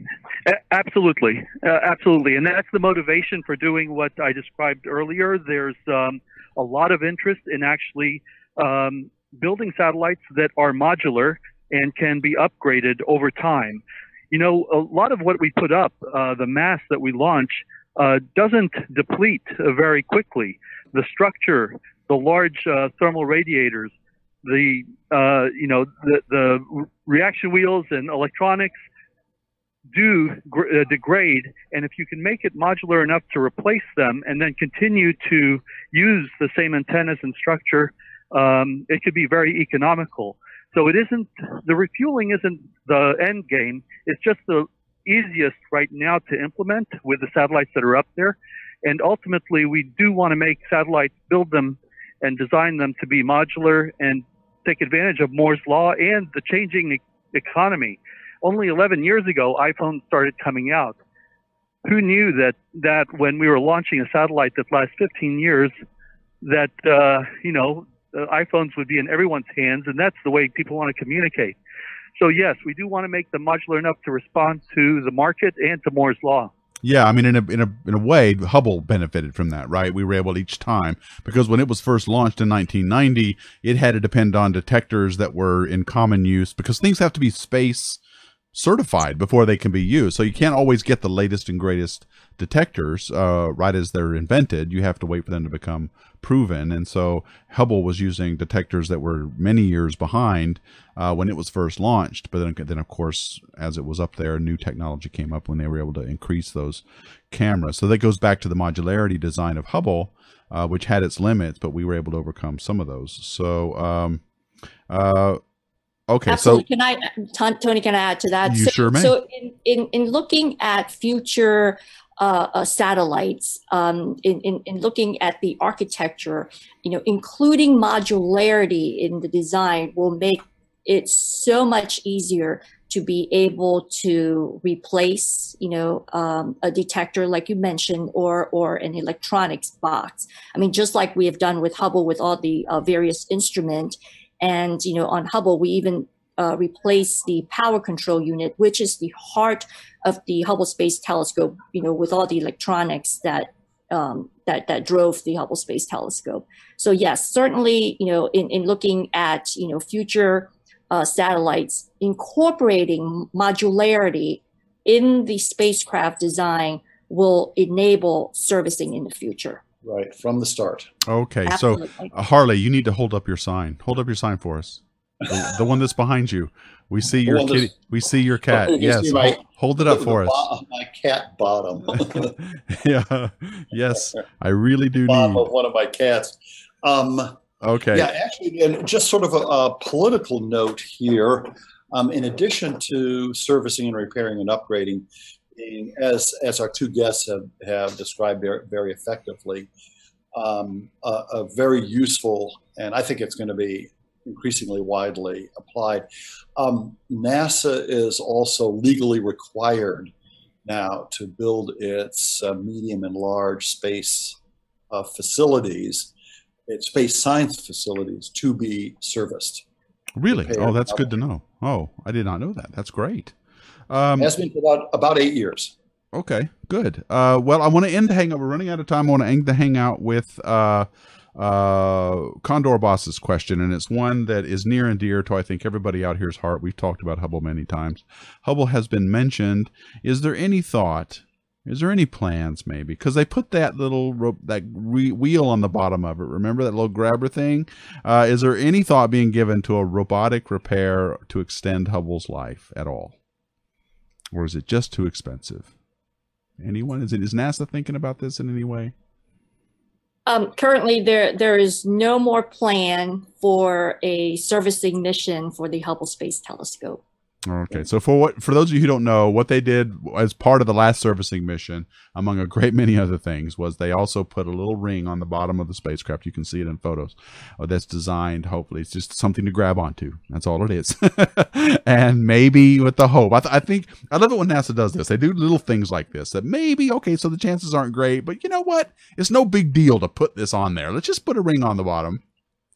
Absolutely, uh, absolutely, and that's the motivation for doing what I described earlier. There's um, a lot of interest in actually um, building satellites that are modular and can be upgraded over time. You know, a lot of what we put up, uh, the mass that we launch, uh, doesn't deplete uh, very quickly. The structure, the large uh, thermal radiators, the uh, you know the, the reaction wheels and electronics do uh, degrade, and if you can make it modular enough to replace them and then continue to use the same antennas and structure, um, it could be very economical. So it isn't the refueling isn't the end game. It's just the easiest right now to implement with the satellites that are up there. And ultimately, we do want to make satellites, build them, and design them to be modular and take advantage of Moore's law and the changing e- economy only 11 years ago, iPhones started coming out. Who knew that, that when we were launching a satellite that lasts 15 years, that, uh, you know, iPhones would be in everyone's hands, and that's the way people want to communicate. So yes, we do want to make them modular enough to respond to the market and to Moore's law. Yeah, I mean, in a in a in a way, Hubble benefited from that, right? We were able each time because when it was first launched in 1990, it had to depend on detectors that were in common use because things have to be space certified before they can be used. So you can't always get the latest and greatest detectors uh, right as they're invented. You have to wait for them to become proven. And so Hubble was using detectors that were many years behind uh, when it was first launched. But then, then, of course, as it was up there, new technology came up when they were able to increase those cameras. So that goes back to the modularity design of Hubble, uh, which had its limits, but we were able to overcome some of those. So, um, uh, Okay, Absolutely. so can I, Tony? Can I add to that? You so, sure may. So, in, in, in looking at future uh, uh, satellites, um, in, in, in looking at the architecture, you know, including modularity in the design will make it so much easier to be able to replace, you know, um, a detector like you mentioned, or or an electronics box. I mean, just like we have done with Hubble with all the uh, various instrument, and you know, on Hubble we even uh, replace the power control unit, which is the heart of the Hubble Space Telescope. You know, with all the electronics that um, that that drove the Hubble Space Telescope. So yes, certainly, you know, in in looking at you know future uh, satellites, incorporating modularity in the spacecraft design will enable servicing in the future. Right, from the start. Okay, Absolutely. so uh, Harley, you need to hold up your sign. Hold up your sign for us. The, the one that's behind you. We see your kitty. We see your cat. You yes, my, hold it up for us. my cat bottom. yeah. Yes, I really do need of one of my cats. Um, Okay. Yeah, actually, and just sort of a, a political note here. Um, in addition to servicing and repairing and upgrading, as as our two guests have, have described very, very effectively, um, a, a, very useful, and I think it's going to be increasingly widely applied. Um, NASA is also legally required now to build its uh, medium and large space uh, facilities its space science facilities to be serviced. Really? Oh, that's good to know. Oh, I did not know that. That's great. Um, has been for about about eight years. Okay, good. Uh, well, I want to end the hangout. We're running out of time. I want to end the hangout with uh, uh, Condor Boss's question, and it's one that is near and dear to I think everybody out here's heart. We've talked about Hubble many times. Hubble has been mentioned. Is there any thought is there any plans, maybe? Because they put that little rope, that re- wheel on the bottom of it. Remember that little grabber thing? Uh, is there any thought being given to a robotic repair to extend Hubble's life at all, or is it just too expensive? Anyone? Is it is NASA thinking about this in any way? Um, currently, there there is no more plan for a servicing mission for the Hubble Space Telescope. Okay, so for what for those of you who don't know, what they did as part of the last servicing mission, among a great many other things, was they also put a little ring on the bottom of the spacecraft. You can see it in photos. Uh, that's designed. Hopefully, it's just something to grab onto. That's all it is. and maybe with the hope, I, th- I think I love it when NASA does this. They do little things like this that maybe okay, so the chances aren't great, but you know what? It's no big deal to put this on there. Let's just put a ring on the bottom